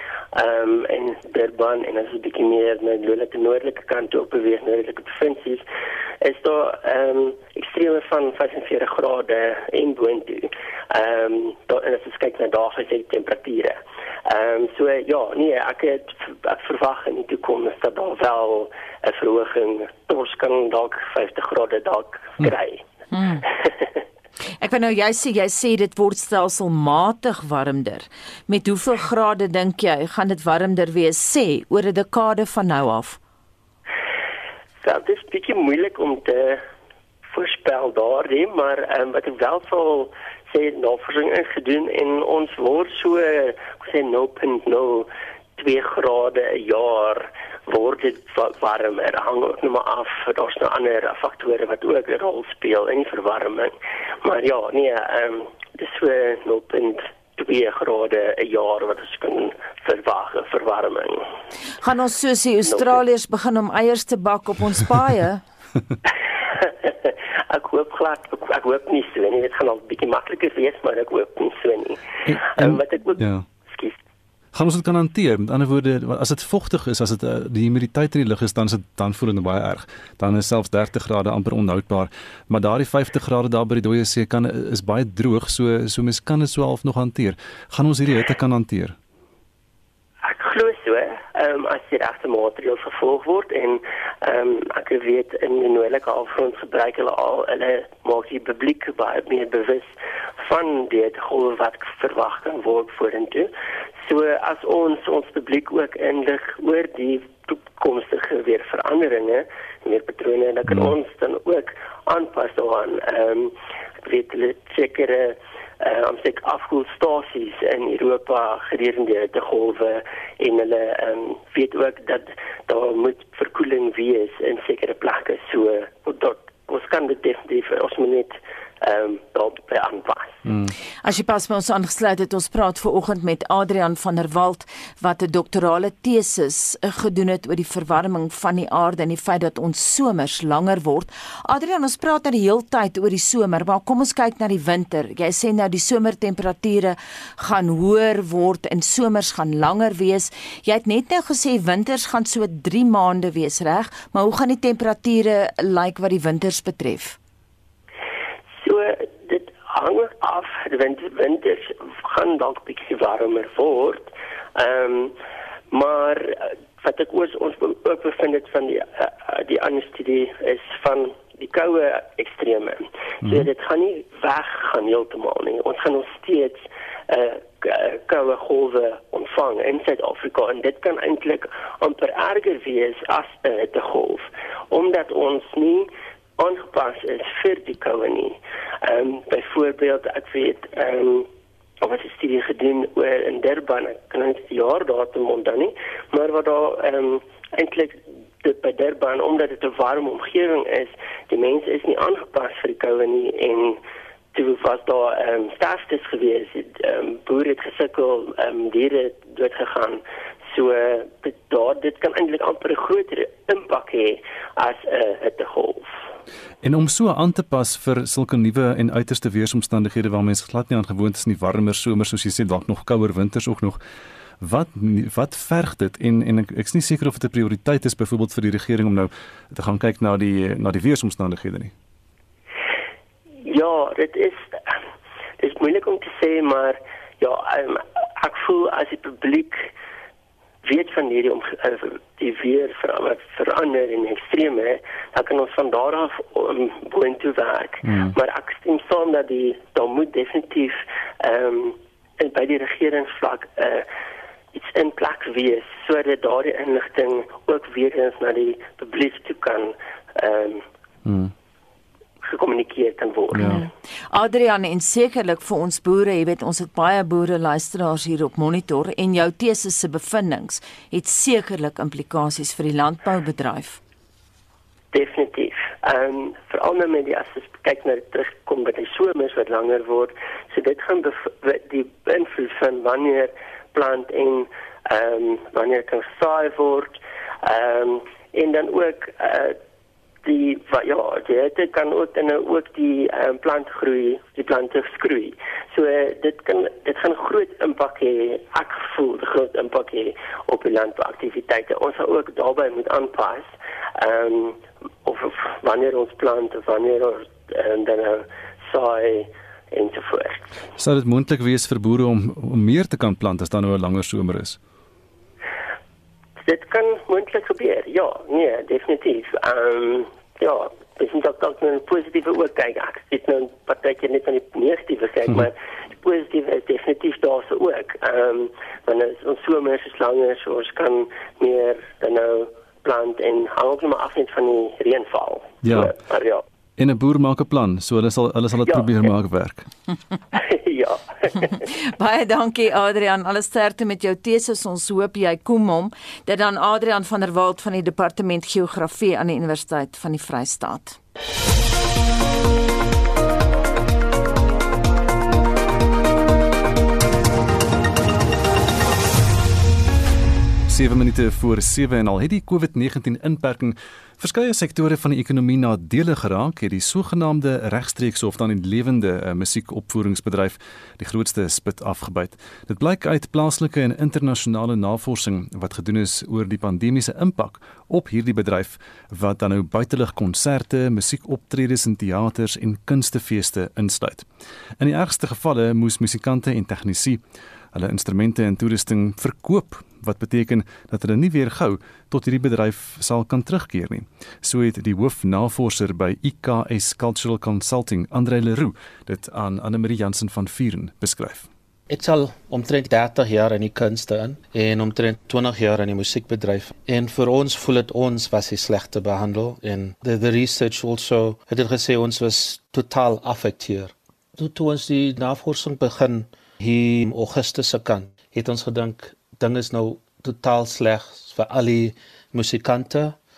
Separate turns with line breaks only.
Ehm um, en Durban en as jy bietjie meer na die noordelike noordelike kant op beweeg, noordelike provinsies, is daar ehm um, ekstreme van 45 grade en boontoe. Ehm um, daar en as jy kyk na daaglikse temperature. Ehm um, so ja, nee, ek het ek verwag in die toekoms dat daar wel 'n verhoging tot kan dalk 50 grade dalk kry. Hmm. Hmm.
Ek wou nou jy sê jy sê dit word stelselmatig warmer. Met hoeveel grade dink jy gaan dit warmer wees sê oor 'n dekade van nou af?
Wel, dit is bietjie moeilik om te voorspel daardie, maar um, wat ek wel sal sê navorsing is gedoen en ons word so sê 0.0 2 grade 'n jaar word dit warmer. Hang ook nog maar af. Daar's nog ander faktore wat ook 'n rol speel in verwarming. Maar ja, nee, ehm um, dis so 0.2 grade 'n jaar wat ons kan verwag verwarming.
Gaan ons soos die Australiërs begin om eiers te bak op ons paaie?
ek hoop glad ek, ek hoop nie so nie. Dit gaan al bietjie makliker wees, maar ek hoop nie so nie. En, en, um, wat ek ook ja
gaan ons dit kan hanteer. Met ander woorde, as dit vogtig is, as dit uh, die humiditeit in die lug is, dan is dit dan voel dit baie erg. Dan is selfs 30 grade amper onhoudbaar. Maar daardie 50 grade daar by die dooie see kan is baie droog, so so mens kan dit so half nog hanteer. Gaan ons hierdie hitte kan hanteer?
Ek glo so, ehm um, as die regte maatreëls gevolg word en ehm um, ek weet in die noordelike halfrond gebruik hulle al hulle maak die publiek baie meer bewus van die golf wat verwag kan word vorentoe. So as ons ons publiek ook inlig oor die toekomstige weerveranderinge en weerpatrone, dan kan mm. ons dan ook aanpas daaraan. Ehm um, weet hulle sekere uh, om sê afkoelstasies in Europa gedurende die golwe en hulle ehm um, weet ook dat daar moet verkoeling wees in sekere plekke. So dat ons kan dit definitief ons moet net ehm um, daarby aanpas. Hmm.
As jy pas by ons aangesluit het, ons praat ver oggend met Adrian van der Walt wat 'n doktorale tesis eh, gedoen het oor die verwarming van die aarde en die feit dat ons somers langer word. Adrian, ons praat nou die hele tyd oor die somer, maar kom ons kyk na die winter. Jy sê nou die somertemperature gaan hoër word en somers gaan langer wees. Jy het net nou gesê winters gaan so 3 maande wees, reg? Maar hoe gaan die temperature lyk like wat die winters betref?
Hang af want winters gaan dalk bietjie warmer word. Ehm um, maar wat ek oor ons ook bevind het van die uh, die ander studie is van die koue ekstreme. Mm -hmm. So mhm. dit gaan nie weg gaan heeltemal nie. Ons gaan nog steeds uh, koue golwe ontvang in Suid-Afrika en dit kan eintlik amper erger wees as 'n uh, hittegolf omdat ons nie aangepas is vir die koue nie. Ehm um, byvoorbeeld ek weet ehm um, of wat is die gedoen oor in Durban, ek kan nie die jaar datum onthou nie, maar wat daar ehm um, eintlik dit by Durban omdat dit 'n warm omgewing is, die mense is nie aangepas vir die koue nie en toe was daar ehm um, sterftes gewees, ehm um, boere het gesukkel, ehm um, diere dood gegaan. So dit daar dit kan eintlik amper 'n groter impak hê as 'n uh, hittegolf.
En om so aan te pas vir sulke nuwe en uiterste weeromstandighede waar mense glad nie aan gewoond is nie, warmer somers soos jy sê, dalk nog kouer winters ook nog. Wat wat verg dit en en ek ek's nie seker of dit 'n prioriteit is byvoorbeeld vir die regering om nou te gaan kyk na die na die weeromstandighede nie.
Ja, dit is dit is moeilik om te sê, maar ja, um, ek voel as die publiek weet van hierdie om uh, die weer verander verander in extreme, dan kan ons van daar af um, boontoe werk. Hmm. Maar ek stem saam dat die daar moet definitief ehm um, by die regeringsvlak 'n uh, iets in plek wees sodat daardie inligting ook weer eens na die publiek toe kan ehm um, hmm gekommunikeer kan word. Ja.
Adrian en sekerlik vir ons boere, jy weet ons het baie boere luisteraars hier op monitor en jou teses se bevindinge het sekerlik implikasies vir die landboubedryf.
Definitief. Ehm um, veral nou met die as jy kyk na terugkom by die somers wat langer word, so dit gaan die invloed van wanneer plant en ehm um, wanneer kan saai word. Ehm um, en dan ook uh, die ja, dit kan ook dan ook die um, plant groei, die plante groei. So uh, dit kan dit gaan groot impak hê. Ek voel groot impak hê op die landbouaktiwiteite. Ons sal ook daarbey moet aanpas. Ehm um, of, of wanneer ons plante, wanneer ons um, dan uh, saai en so voort.
Sou dit moontlik wees vir boere om om meer te kan plant as dan nou 'n langer somer is?
Dit kan moontlik gebeur. Ja, nee, definitief. Ehm um, ja, dis nie dat dalk 'n positiewe ook kyk. Ek sit nou partykeer net aan die negatiewe kyk, hmm. maar die positiewe is definitief daar so ook. Ehm um, wanneer ons somer is langer, so ons kan meer dan nou plant en hang ook maar af net van die reënval.
Ja. So, maar ja. En 'n boer maak 'n plan, so hulle sal hulle sal dit ja, probeer ja. maak werk.
ja.
Baie dankie Adrian. Alles sterkte met jou teses. Ons hoop jy kom hom. Dit dan Adrian van der Walt van die Departement Geografie aan die Universiteit van die Vrystaat.
7 minute voor 7 en al het die COVID-19 inperking verskeie sektore van die ekonomie nadelig geraak, het die sogenaamde regstreekse of dan die lewende uh, musiekopvoeringsbedryf die grootste spit afgebyt. Dit blyk uit plaaslike en internasionale navorsing wat gedoen is oor die pandemiese impak op hierdie bedryf wat dan nou buitelug konserte, musiekoptredes in teaters en kunstefeeste insluit. In die ergste gevalle moes musikante en tegnisie hulle instrumente en toerusting verkoop wat beteken dat hulle nie weer gou tot hierdie bedryf sal kan terugkeer nie. So het die hoofnavorser by IKS Cultural Consulting, Andre Leroux, dit aan Anne Marie Jansen van Vuren beskryf.
Ek sal omtrent 30 jaar in die kunste in en omtrent 20 jaar in die musiekbedryf. En vir ons voel dit ons was die slegte behandel en the, the research also het dit gesê ons was totaal affekteer. Toe, toe ons die navorsing begin hier in Augustus se kant, het ons gedink ding is nou totaal sleg vir al die musikante